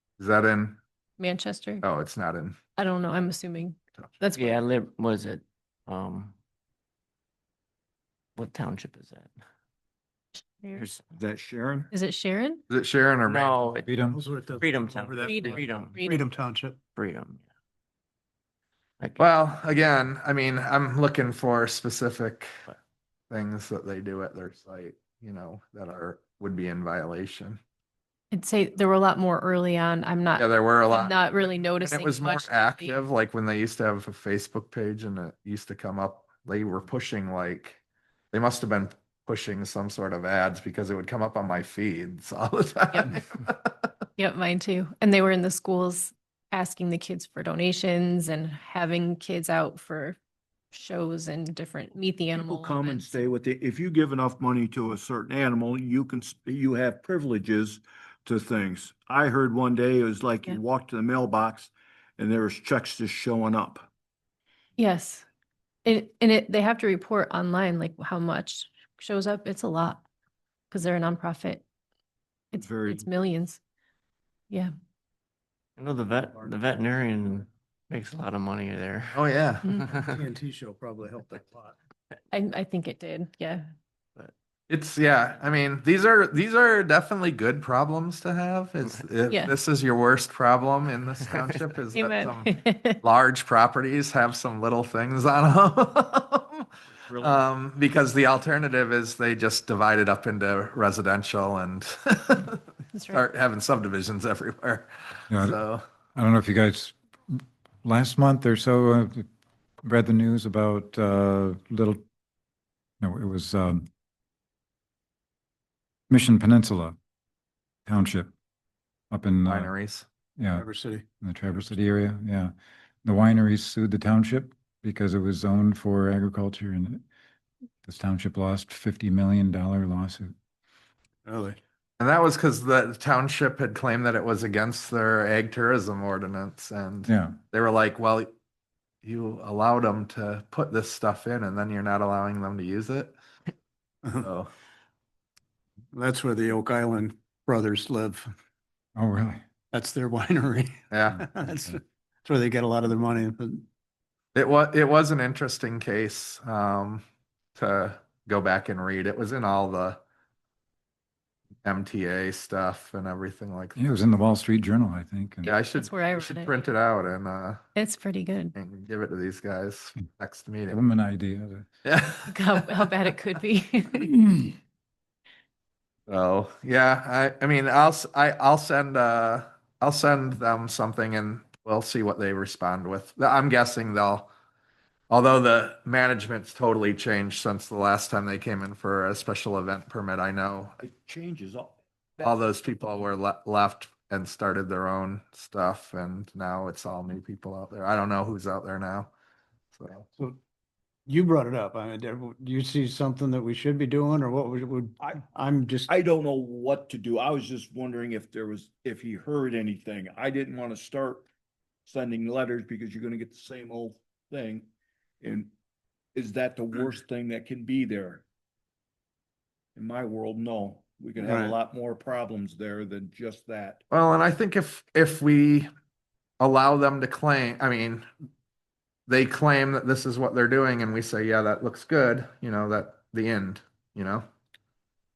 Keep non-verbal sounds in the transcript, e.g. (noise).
Is that in? Manchester? Oh, it's not in. I don't know. I'm assuming that's. Yeah, I live, was it, um, what township is that? where- There's, that Sharon? Is it Sharon? Is it Sharon or? Man- no, it- Freedom. Freedom Town, Over that- Freedom. Freedom, Read it. Freedom Township. Freedom. yeah. Like, Well, again, I mean, I'm looking for specific But- things that they do at their site, you know, that are, would be in violation. I'd say there were a lot more early on. I'm Yeah, not, there were a I'm lot. not really And noticing. it was more much lately. active, like when they used to have a Facebook page and it used to come up, they were pushing like, they must have been pushing some sort of ads because it would come up on my feeds all the time. (laughs) Yep, mine too. And they were in the schools asking the kids for donations and having kids out for shows and different meet the People animal. come and events. stay with the, if you give enough money to a certain animal, you can, s- you have privileges to things. I heard one day it was like Yeah. you walked to the mailbox and there was checks just showing up. Yes. It, and it, they have to report online, like how much shows up. It's a lot. Cause they're a nonprofit. It's, Very- it's millions. Yeah. I know the vet, the veterinarian makes a lot of money there. Oh, yeah. TNT show probably helped a lot. I, I think it did. Yeah. It's, yeah, I mean, these are, these are definitely good problems to have. It's, Mm-hmm. Yeah. if this is your worst problem in (laughs) this township is that some Amen. large properties have some little things on (laughs) them. Uh, Um, because the alternative is they just divide it up into residential and (laughs) That's right. start having subdivisions everywhere. Yeah, So, I don't know if you guys, last month or so, uh, read the news about uh, Little, no, it was um, Mission Peninsula Township up in, uh, wineries. yeah, City. in the Traverse City area, yeah. The wineries sued the township because it was zoned for agriculture and this township lost $50 million lawsuit. Really? And that was because the township had claimed that it was against their ag tourism ordinance and Yeah, they were like, well, you allowed them to put this stuff in and then you're not allowing them to use it. So, Uh-huh. That's where the Oak Island brothers live. oh, really? That's their (laughs) winery. yeah. That's that's where they get a lot of their money. But It was it was an interesting case um, to go back and read. It was in all the MTA stuff and everything like Yeah, it was in the Wall Street Journal, I think. and- Yeah, I should That's where I read should it. print it out and uh, It's pretty good. and give it to these guys next Give meeting. them an idea. to- (laughs) Yeah. How, how bad it could be. (laughs) (laughs) So yeah, I I mean I'll s- I will send uh I'll send them something and we'll see what they respond with. I'm guessing they'll although the management's totally changed since the last time they came in for a special event permit, I know It changes all. all those people were le- left and started their own stuff and now it's all new people out there. I don't know who's out there now. So so you brought it up. I mean, do you see something that we should be doing or what would- would, I- I'm just, I don't know what to do. I was just wondering if there was, if he heard anything. I didn't want to start sending letters because you're gonna get the same old thing. And is that the worst thing that can be there? In my world, no. We can have Right. a lot more problems there than just that. Well, and I think if, if we allow them to claim, I mean, they claim that this is what they're doing and we say, yeah, that looks good, you know, that the end, you know?